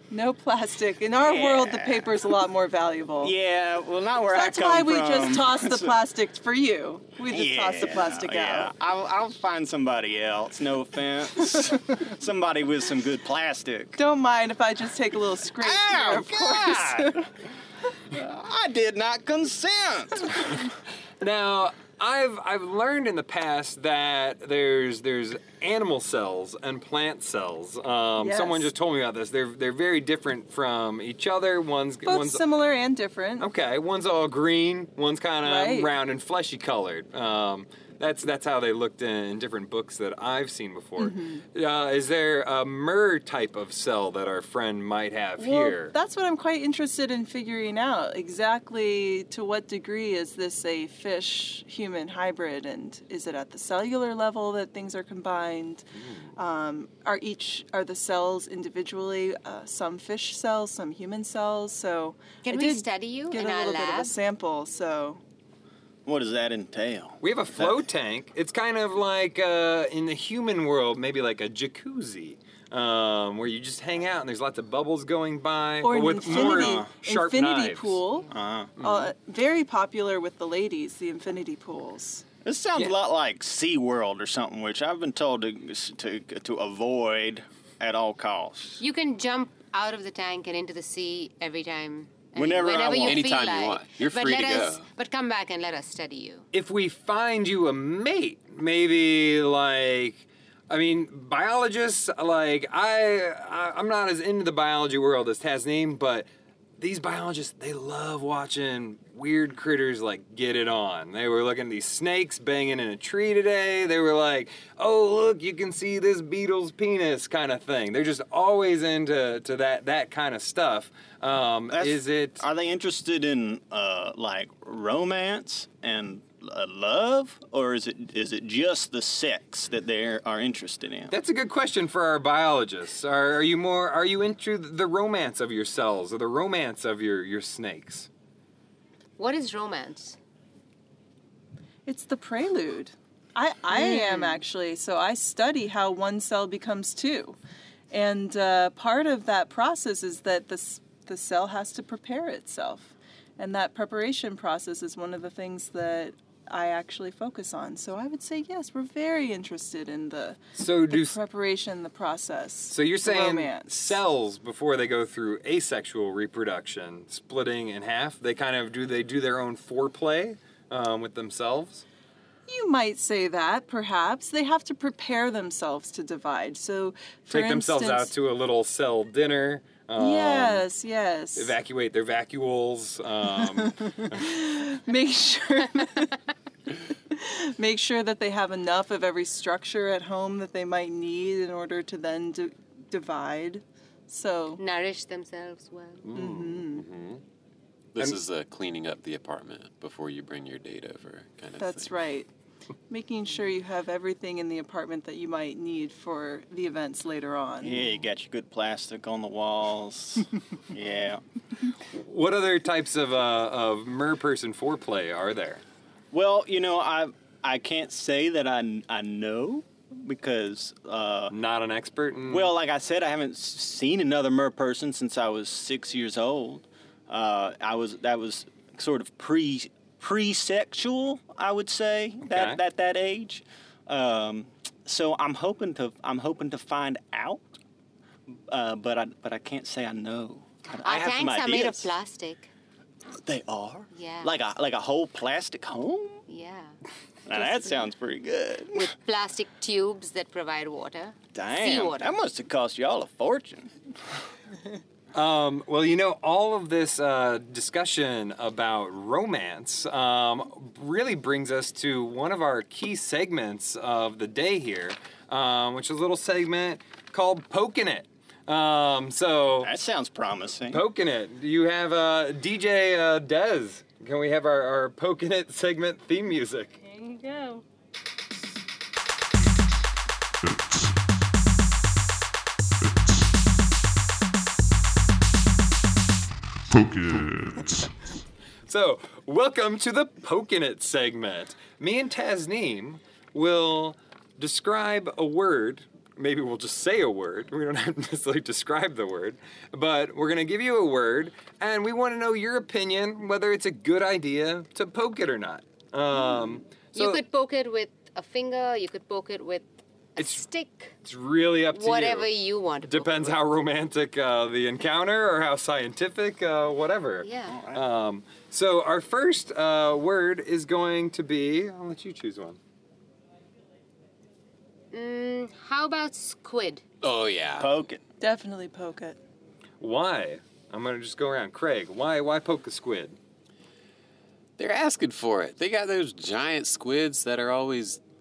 No plastic. In our world, the Yeah. paper's a lot more valuable. Yeah, well, not where That's I come why we from. just toss the So- plastic for you. We just toss the plastic out. I'll, I'll find somebody else. No offense. somebody with some good plastic. Don't mind if I just take a little scrape here, of course. God! I did not consent. Now, I've I've learned in the past that there's there's animal cells and plant cells. Um, Yes. Someone just told me about this. They're they're very different from each other. One's Both one's similar and different. okay. One's all green. One's kind of Right. round and fleshy colored. Um, that's that's how they looked in different books that I've seen before. Mm-hmm. Uh, is there a myrrh type of cell that our friend might have Well, here? that's what I'm quite interested in figuring out. Exactly to what degree is this a fish human hybrid, and is it at the cellular level that things are combined? Um, are each are the cells individually uh, some fish cells, some human cells? So Can I we did study you in get a our little bit of a lab? sample. So What does that entail? We have a flow tank. It's kind of like uh, in the human world, maybe like a jacuzzi, um, where you just hang out and there's lots of bubbles going by, or but an with infinity, more uh, sharp infinity knives. Uh-huh. Mm-hmm. pool, Uh, uh, very popular with the ladies. The infinity pools. this sounds Yeah. a lot like SeaWorld or something, which I've been told to, to, to avoid at all costs. You can jump out of the tank and into the sea every time. I mean, Whenever I whenever you want. feel Anytime you like. want. You're but free let to us, go. But come back and let us study you. If we find you a mate, maybe like. I mean, biologists like I, I I'm not as into the biology world as Tasneem, but these biologists they love watching weird critters like get it on. They were looking at these snakes banging in a tree today. They were like, "Oh, look, you can see this beetle's penis," kind of thing. They're just always into to that that kind of stuff. Um, That's- is it? Are they interested in uh, like romance and uh, love, or is it is it just the sex that they are interested in? That's a good question for our biologists. Are, are you more are you into the romance of your cells or the romance of your your snakes? What is romance? It's the prelude. I, I Mm. am actually. So I study how one cell becomes two. And uh, part of that process is that the, s- the cell has to prepare itself. And that preparation process is one of the things that I actually focus on. So I would say, yes, we're very interested in the, So the do s- preparation, the process. so you're the saying romance. cells before they go through asexual reproduction, splitting in half, they kind of do they do their own foreplay um, with themselves. You might say that, perhaps. They have to prepare themselves to divide. So, for Take themselves out instance- to a little cell dinner. Um, Yes, yes. Evacuate their vacuoles. Um, make sure make sure that they have enough of every structure at home that they might need in order to then d- divide so Nourish themselves well. This And- is uh, cleaning up the apartment before you bring your date over, kind of that's thing. right making sure you have everything in the apartment that you might need for the events later on Yeah, you got your good plastic on the walls. yeah. what other types of uh, of mer person foreplay are there? Well, you know, I I can't say that I I know because uh, Not an expert in well, like I said, I haven't s- seen another mer person since I was six years old. Uh, I was that was sort of pre pre sexual, I would say Okay. that at that age. Um, so I'm hoping to I'm hoping to find out, uh, but I but I can't say I know. I, I Our have some tanks are made of ideas. plastic. They are. Yeah. Like a like a whole plastic home. Yeah. Now that sounds pretty good. With plastic tubes that provide water. Damn, Seawater. that must have cost y'all a fortune. Um, well, you know, all of this uh, discussion about romance um, really brings us to one of our key segments of the day here, um, which is a little segment called Poking It. Um, so, That sounds promising. Poking It, do you have uh, DJ uh, Dez? Can we have our, our Poking It segment theme music? There you go. Focus. So, welcome to the Poking It segment. Me and Tasneem will describe a word. Maybe we'll just say a word. We don't have to necessarily describe the word, but we're gonna give you a word, and we want to know your opinion whether it's a good idea to poke it or not. Um, so Mm. you could poke it with a finger, you could poke it with a It's stick, it's really up to whatever you. you want to poke Depends it how romantic uh, the encounter or how scientific, uh, whatever. with. Yeah. Um, so our first uh, word is going to be. I'll let you choose one. Mm, how about squid? Oh yeah. Poke it. Definitely poke it. Why? I'm gonna just go around. Craig, why? Why poke a squid? They're asking for it. They got those giant squids that are always